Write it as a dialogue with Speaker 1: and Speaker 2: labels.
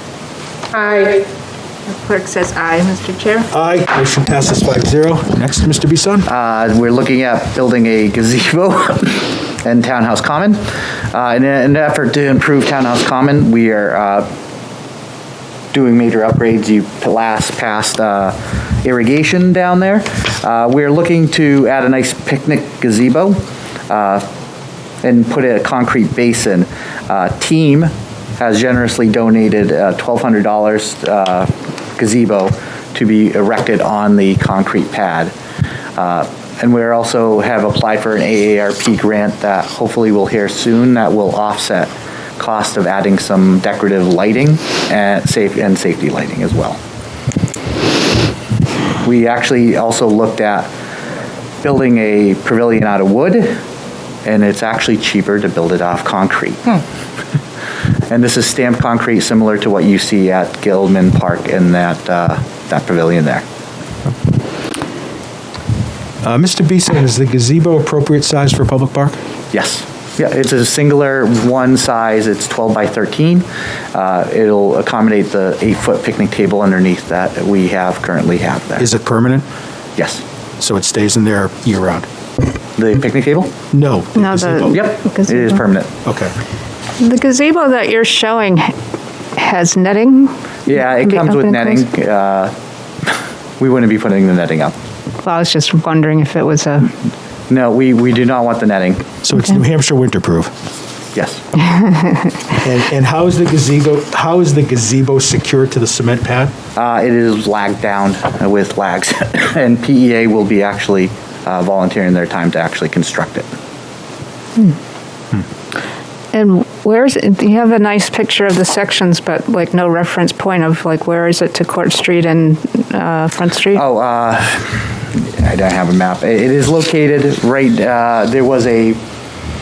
Speaker 1: Aye.
Speaker 2: The Clerk says aye, Mr. Chair.
Speaker 3: Aye, motion passes five zero. Next, Mr. Bisson.
Speaker 4: Uh, We're looking at building a gazebo in Townhouse Common. Uh, In an effort to improve Townhouse Common, we are uh, doing major upgrades. You last passed uh, irrigation down there. Uh, We're looking to add a nice picnic gazebo uh, and put a concrete basin. Uh, Team has generously donated uh, $1,200 uh, gazebo to be erected on the concrete pad. Uh, And we're also have applied for an AARP grant that hopefully we'll hear soon that will offset cost of adding some decorative lighting and safe, and safety lighting as well. We actually also looked at building a pavilion out of wood, and it's actually cheaper to build it off concrete. And this is stamped concrete, similar to what you see at Gilman Park in that, uh, that pavilion there.
Speaker 3: Uh, Mr. Bisson, is the gazebo appropriate size for a public park?
Speaker 4: Yes. Yeah, it's a singular one size, it's 12 by 13. Uh, It'll accommodate the eight-foot picnic table underneath that we have, currently have there.
Speaker 3: Is it permanent?
Speaker 4: Yes.
Speaker 3: So it stays in there year-round?
Speaker 4: The picnic table?
Speaker 3: No. the
Speaker 2: No, the-
Speaker 3: gazebo.
Speaker 4: Yep, it is
Speaker 2: Gazebo.
Speaker 4: permanent.
Speaker 3: Okay.
Speaker 2: The gazebo that you're showing ha- has netting?
Speaker 4: Yeah, it
Speaker 2: Can be
Speaker 4: comes with
Speaker 2: open and
Speaker 4: netting.
Speaker 2: closed?
Speaker 4: uh, We wouldn't be putting the netting up.
Speaker 2: Well, I was just wondering if it was a,
Speaker 4: No, we, we do not want the netting.
Speaker 3: So it's New Hampshire winterproof.
Speaker 4: Yes.
Speaker 3: And, and how is the gazebo, how is the gazebo secured to the cement pad?
Speaker 4: Uh, It is lagged down with lags, and PEA will be actually uh, volunteering their time to actually construct it.
Speaker 2: and where's, it- you have a nice picture of the sections, but like no reference point of like where is it to Court Street and uh, Front Street?
Speaker 4: Oh, uh, I don't have a map. It it is located right, uh, there was a